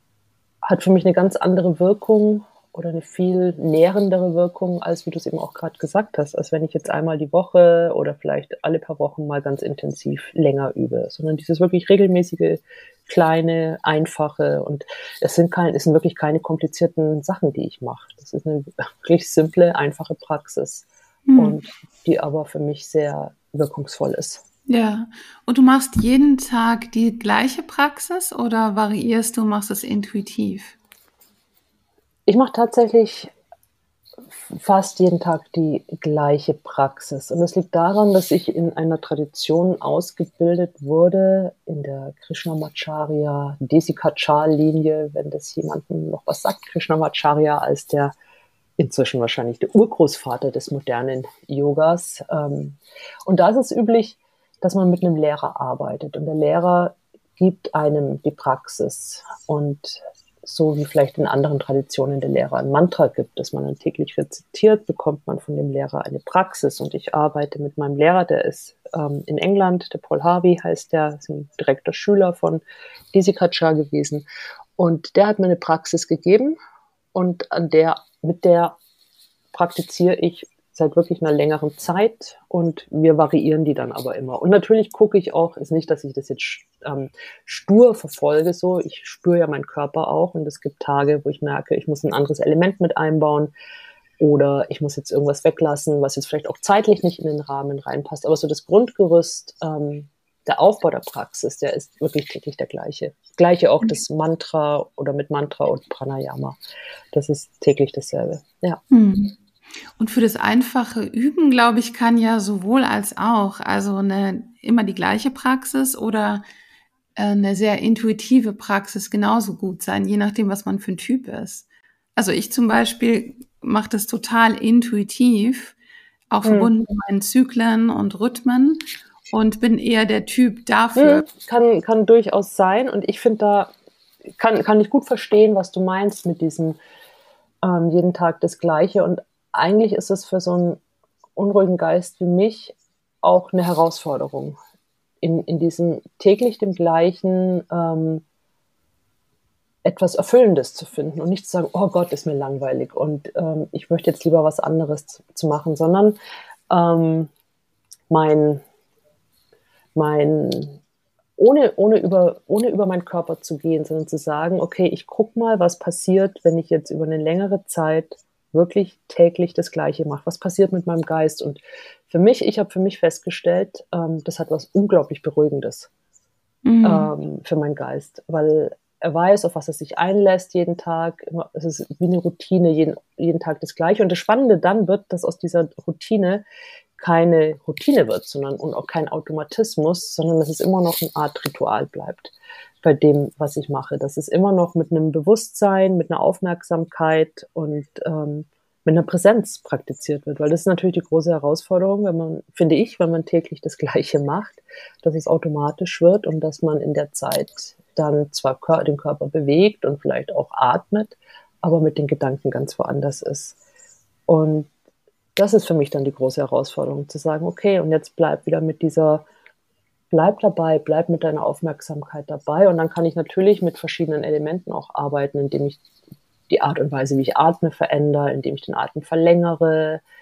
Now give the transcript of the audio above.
hat für mich eine ganz andere Wirkung oder eine viel nährendere Wirkung, als wie du es eben auch gerade gesagt hast, als wenn ich jetzt einmal die Woche oder vielleicht alle paar Wochen mal ganz intensiv länger übe, sondern dieses wirklich regelmäßige, kleine, einfache und es sind kein, es sind wirklich keine komplizierten Sachen, die ich mache. Das ist eine wirklich simple, einfache Praxis mhm. und die aber für mich sehr wirkungsvoll ist. Ja, und du machst jeden Tag die gleiche Praxis oder variierst du, machst es intuitiv? Ich mache tatsächlich fast jeden Tag die gleiche Praxis. Und es liegt daran, dass ich in einer Tradition ausgebildet wurde, in der Krishnamacharya Desikachar-Linie, wenn das jemandem noch was sagt, Krishnamacharya als der inzwischen wahrscheinlich der Urgroßvater des modernen Yogas. Ähm, und da ist es üblich, dass man mit einem Lehrer arbeitet und der Lehrer gibt einem die Praxis und so wie vielleicht in anderen Traditionen der Lehrer ein Mantra gibt, das man dann täglich rezitiert, bekommt man von dem Lehrer eine Praxis. Und ich arbeite mit meinem Lehrer, der ist ähm, in England, der Paul Harvey heißt der, ist ein direkter Schüler von Kaczar gewesen. Und der hat mir eine Praxis gegeben und an der mit der praktiziere ich seit wirklich einer längeren Zeit und wir variieren die dann aber immer. Und natürlich gucke ich auch, ist nicht, dass ich das jetzt ähm, stur verfolge, so, ich spüre ja meinen Körper auch und es gibt Tage, wo ich merke, ich muss ein anderes Element mit einbauen oder ich muss jetzt irgendwas weglassen, was jetzt vielleicht auch zeitlich nicht in den Rahmen reinpasst. Aber so das Grundgerüst ähm, der Aufbau der Praxis, der ist wirklich täglich der gleiche. Gleiche auch das Mantra oder mit Mantra und Pranayama. Das ist täglich dasselbe. Ja. Hm. Und für das einfache Üben, glaube ich, kann ja sowohl als auch, also eine immer die gleiche Praxis oder äh, eine sehr intuitive Praxis genauso gut sein, je nachdem, was man für ein Typ ist. Also ich zum Beispiel mache das total intuitiv, auch hm. verbunden mit meinen Zyklen und Rhythmen und bin eher der Typ dafür. Kann, kann durchaus sein. Und ich finde da, kann, kann ich gut verstehen, was du meinst mit diesem ähm, jeden Tag das Gleiche. Und eigentlich ist es für so einen unruhigen Geist wie mich auch eine Herausforderung, in, in diesem täglich dem Gleichen ähm, etwas Erfüllendes zu finden und nicht zu sagen, oh Gott, ist mir langweilig und ähm, ich möchte jetzt lieber was anderes zu, zu machen, sondern ähm, mein, mein, ohne, ohne, über, ohne über meinen Körper zu gehen, sondern zu sagen, okay, ich guck mal, was passiert, wenn ich jetzt über eine längere Zeit wirklich täglich das Gleiche mache. Was passiert mit meinem Geist? Und für mich, ich habe für mich festgestellt, ähm, das hat was unglaublich Beruhigendes mhm. ähm, für meinen Geist, weil er weiß, auf was er sich einlässt jeden Tag. Es ist wie eine Routine, jeden, jeden Tag das Gleiche. Und das Spannende dann wird, dass aus dieser Routine keine Routine wird, sondern und auch kein Automatismus, sondern dass es immer noch eine Art Ritual bleibt bei dem, was ich mache. Dass es immer noch mit einem Bewusstsein, mit einer Aufmerksamkeit und ähm, mit einer Präsenz praktiziert wird. Weil das ist natürlich die große Herausforderung, wenn man, finde ich, wenn man täglich das Gleiche macht, dass es automatisch wird und dass man in der Zeit dann zwar den Körper bewegt und vielleicht auch atmet, aber mit den Gedanken ganz woanders ist. Und das ist für mich dann die große Herausforderung, zu sagen, okay, und jetzt bleib wieder mit dieser, bleib dabei, bleib mit deiner Aufmerksamkeit dabei. Und dann kann ich natürlich mit verschiedenen Elementen auch arbeiten, indem ich die Art und Weise, wie ich atme, verändere, indem ich den Atem verlängere,